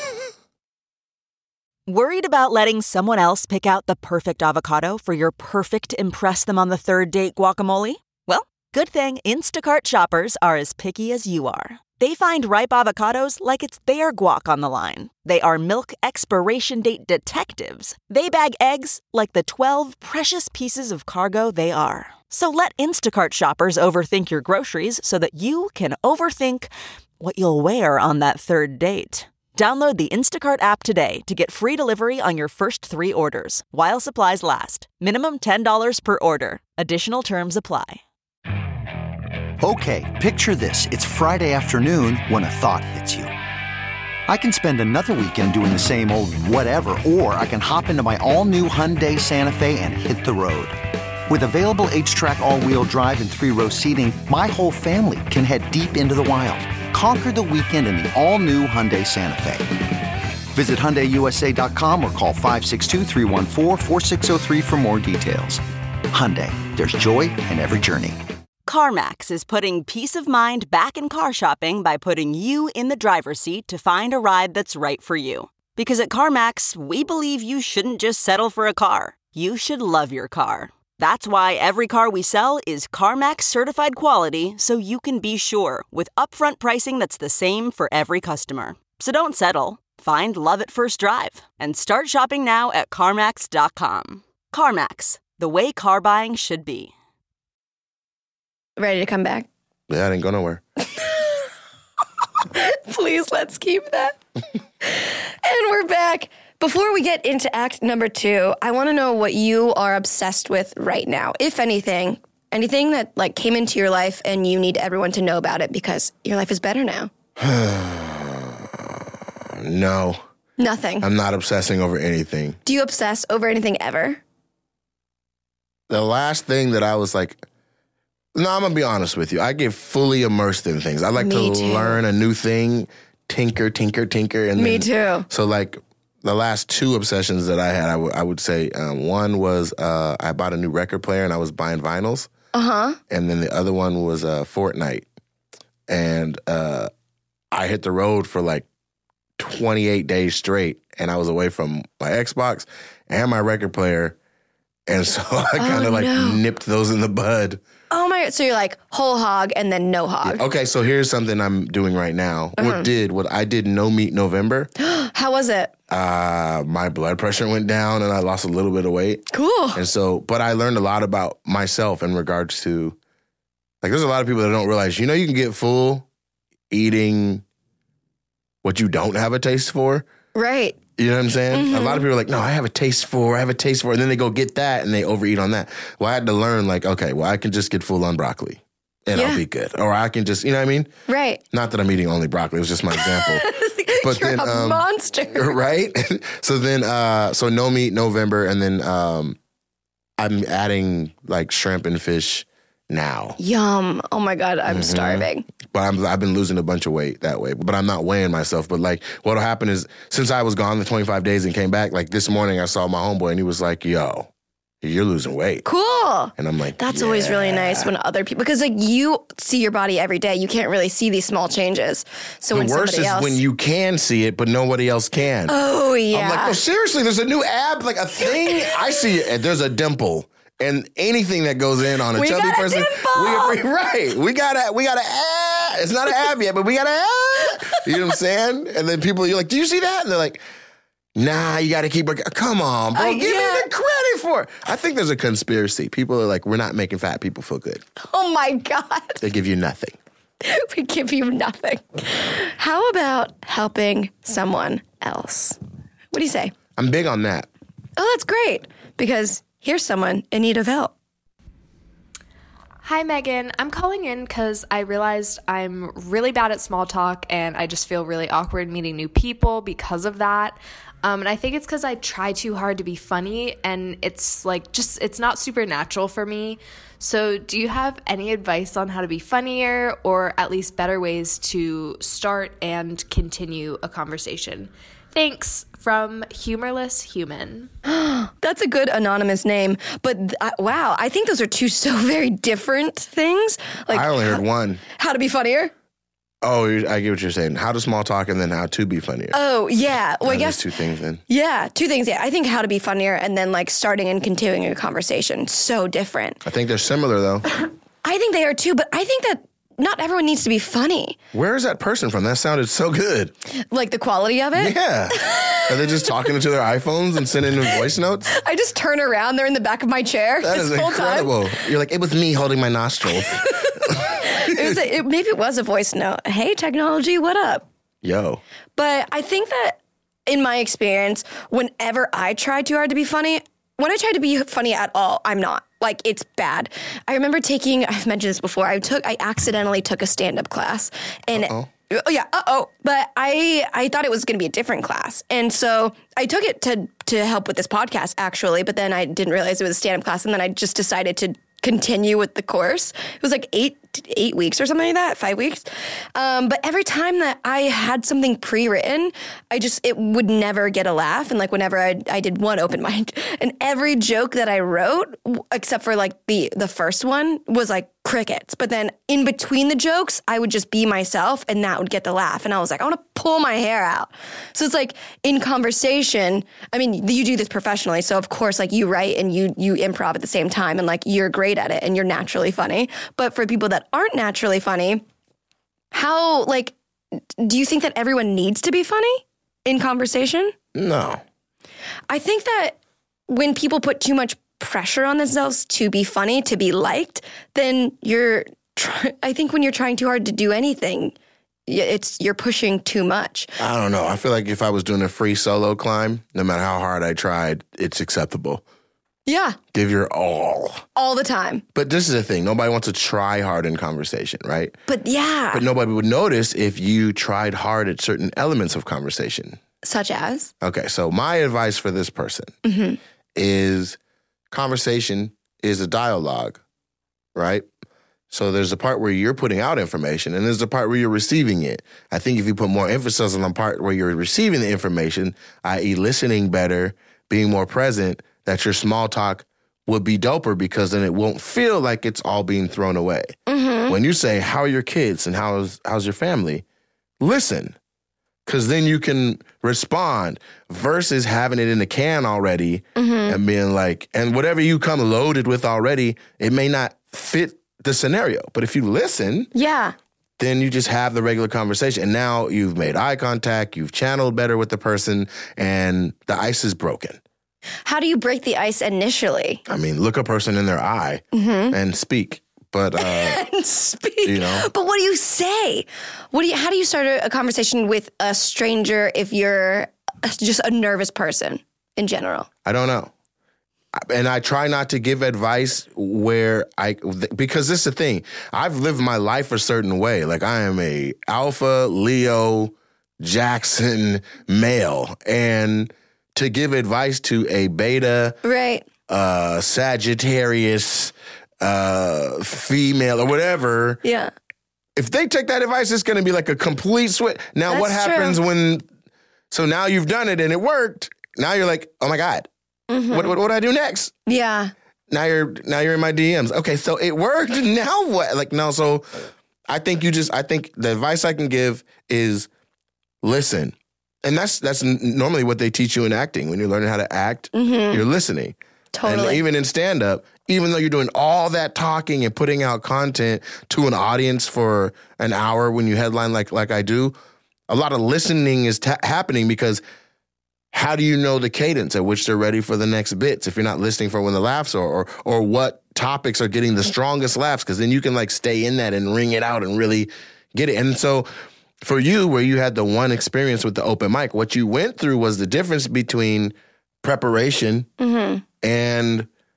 Worried about letting someone else pick out the perfect avocado for your perfect Impress Them on the Third Date guacamole? Well, good thing Instacart shoppers are as picky as you are. They find ripe avocados like it's their guac on the line. They are milk expiration date detectives. They bag eggs like the 12 precious pieces of cargo they are. So let Instacart shoppers overthink your groceries so that you can overthink what you'll wear on that third date. Download the Instacart app today to get free delivery on your first three orders while supplies last. Minimum $10 per order. Additional terms apply. Okay, picture this. It's Friday afternoon when a thought hits you. I can spend another weekend doing the same old whatever, or I can hop into my all new Hyundai Santa Fe and hit the road. With available H track, all wheel drive, and three row seating, my whole family can head deep into the wild. Conquer the weekend in the all new Hyundai Santa Fe. Visit HyundaiUSA.com or call 562-314-4603 for more details. Hyundai, there's joy in every journey. CarMax is putting peace of mind back in car shopping by putting you in the driver's seat to find a ride that's right for you. Because at CarMax, we believe you shouldn't just settle for a car, you should love your car. That's why every car we sell is CarMax certified quality so you can be sure with upfront pricing that's the same for every customer. So don't settle. Find love at first drive and start shopping now at CarMax.com. CarMax, the way car buying should be. Ready to come back? Yeah, I didn't go nowhere. Please let's keep that. and we're back. Before we get into act number two, I want to know what you are obsessed with right now, if anything. Anything that like came into your life and you need everyone to know about it because your life is better now. No, Nothing. I'm not obsessing over anything. Do you obsess over anything ever? The last thing that I was like, no, I'm gonna be honest with you. I get fully immersed in things. I like Me to too. learn a new thing, tinker, tinker, tinker, and Me then- too. So like the last two obsessions that I had, I would- I would say um, one was uh, I bought a new record player and I was buying vinyls, Uh huh. and then the other one was uh, Fortnite, and uh, I hit the road for like 28 days straight, and I was away from my Xbox and my record player, and so I kind of like no. nipped those in the bud. Oh my! So you're like whole hog and then no hog. Okay, so here's something I'm doing right now. What did what I did no meat November? How was it? Uh, my blood pressure went down and I lost a little bit of weight. Cool. And so, but I learned a lot about myself in regards to like there's a lot of people that don't realize, you know, you can get full eating what you don't have a taste for. Right. You know what I'm saying? A lot of people are like, no, I have a taste for, I have a taste for, and then they go get that and they overeat on that. Well, I had to learn like, okay, well, I can just get full on broccoli and Yeah. I'll be good. Or I can just, you know what I mean? Right. Not that I'm eating only broccoli. It was just my example, But you're then, a um, monster. right? so then, uh, so no meat November, and then um, I'm adding like shrimp and fish now. Yum. Oh my god, Mm-hmm. I'm starving. But I'm, I've been losing a bunch of weight that way. But I'm not weighing myself. But like, what'll happen is since I was gone the 25 days and came back, like this morning I saw my homeboy and he was like, "Yo, you're losing weight," Cool. and I'm like, That's always really nice when other people, because like you see your body every day, you can't really see these small changes. So The when worst somebody is else, when you can see it, but nobody else can. oh I'm like, yeah, no, seriously, there's a new ab, like a thing. I see it. There's a dimple. And anything that goes in on a We chubby got a person, dimple. we right. We got a we got a ab. It's not an ab yet, but we got a ab. You know what I'm saying? And then people, you're like, do you see that? And they're like, nah, you got to keep. working." Come on, bro, Uh, give yeah. me the credit for. it. I think there's a conspiracy. People are like, we're not making fat people feel good. oh my god, They give you nothing. we give you nothing. How about helping someone else? What do you say? I'm big on that. Oh, that's great because here's someone in need of help. Hi, Megan. I'm calling in because I realized I'm really bad at small talk and I just feel really awkward meeting new people because of that. Um, and I think it's because I try too hard to be funny and it's like just, it's not super natural for me. So, do you have any advice on how to be funnier or at least better ways to start and continue a conversation? Thanks from Humorless Human. That's a good anonymous name, but th- I- wow, I think those are two so very different things. Like I only heard one. how to be funnier. Oh, you- I get what you're saying. How to small talk and then how to be funnier. Oh yeah, well I Now, guess there's two things then. Yeah, two things. Yeah, I think how to be funnier and then like starting and continuing a conversation. So different. I think they're similar though. I think they are too, but I think that not everyone needs to be funny. Where is that person from? That sounded so good. Like the quality of it. Yeah. Are they just talking into their iPhones and sending in voice notes? I just turn around, they're in the back of my chair That this is whole incredible. You're like, it was me holding my nostrils. time. It was a, it, maybe it was a voice note. Hey, technology, what up? Yo. But I think that in my experience, whenever I try too hard to be funny, when I try to be funny at all, I'm not. Like it's bad. I remember taking I've mentioned this before. I took I accidentally took a stand-up class and oh yeah, uh-oh. But I I thought it was going to be a different class. And so I took it to to help with this podcast actually, but then I didn't realize it was a stand-up class and then I just decided to continue with the course. It was like eight eight weeks or something like that, five weeks. Um, but every time that I had something pre-written, I just it would never get a laugh. And like whenever I I did one open mic, and every joke that I wrote, w- except for like the the first one, was like crickets. But then in between the jokes, I would just be myself, and that would get the laugh. And I was like, I want to pull my hair out. So it's like in conversation. I mean, you do this professionally, so of course, like you write and you you improv at the same time, and like you're great at it, and you're naturally funny. But for people that aren't naturally funny, how like do you think that everyone needs to be funny in conversation? No. I think that when people put too much pressure on themselves to be funny, to be liked, then you're. Try- I think when you're trying too hard to do anything, y- it's you're pushing too much. I don't know. I feel like if I was doing a free solo climb, no matter how hard I tried, it's acceptable. Yeah, Give your all. all the time. But this is the thing nobody wants to try hard in conversation, right? But yeah, But nobody would notice if you tried hard at certain elements of conversation. such as Okay, so my advice for this person Mhm. is conversation is a dialogue, right? So there's the part where you're putting out information and there's the part where you're receiving it. I think if you put more emphasis on the part where you're receiving the information, i.e., listening better, being more present, that your small talk would be doper because then it won't feel like it's all being thrown away. When you say, How are your kids and how's how's your family? Listen because then you can respond versus having it in the can already and being like, and whatever you come loaded with already, it may not fit the scenario. But if you listen, yeah, then you just have the regular conversation. And now you've made eye contact, you've channeled better with the person, and the ice is broken. how do you break the ice initially? I mean, look a person in their eye and speak. But uh, and speak. You know? But what do you say? What do you? How do you start a, a conversation with a stranger if you're just a nervous person in general? I don't know. I- And I try not to give advice where I th- because this is the thing. I've lived my life a certain way. Like I am a alpha Leo Jackson male and to give advice to a beta Right. uh Sagittarius uh female or whatever Yeah. if they take that advice, it's going to be like a complete switch. Now, what That's true. happens when? So now you've done it and it worked. Now you're like, oh my god, Mm-hmm. what what what do I do next? Yeah. Now you're now you're in my DMs. Okay, so it worked. Now what? Like no, so I think you just I think the advice I can give is listen, and that's that's n- normally what they teach you in acting when you're learning how to act. Mm-hmm. You're listening. Totally. And even in stand up, even though you're doing all that talking and putting out content to an audience for an hour when you headline like like I do, a lot of listening is ta- happening because how do you know the cadence at which they're ready for the next bits if you're not listening for when the laughs are or or what topics are getting the strongest laughs because then you can like stay in that and ring it out and really get it. And so for you where you had the one experience with the open mic, what you went through was the difference between preparation and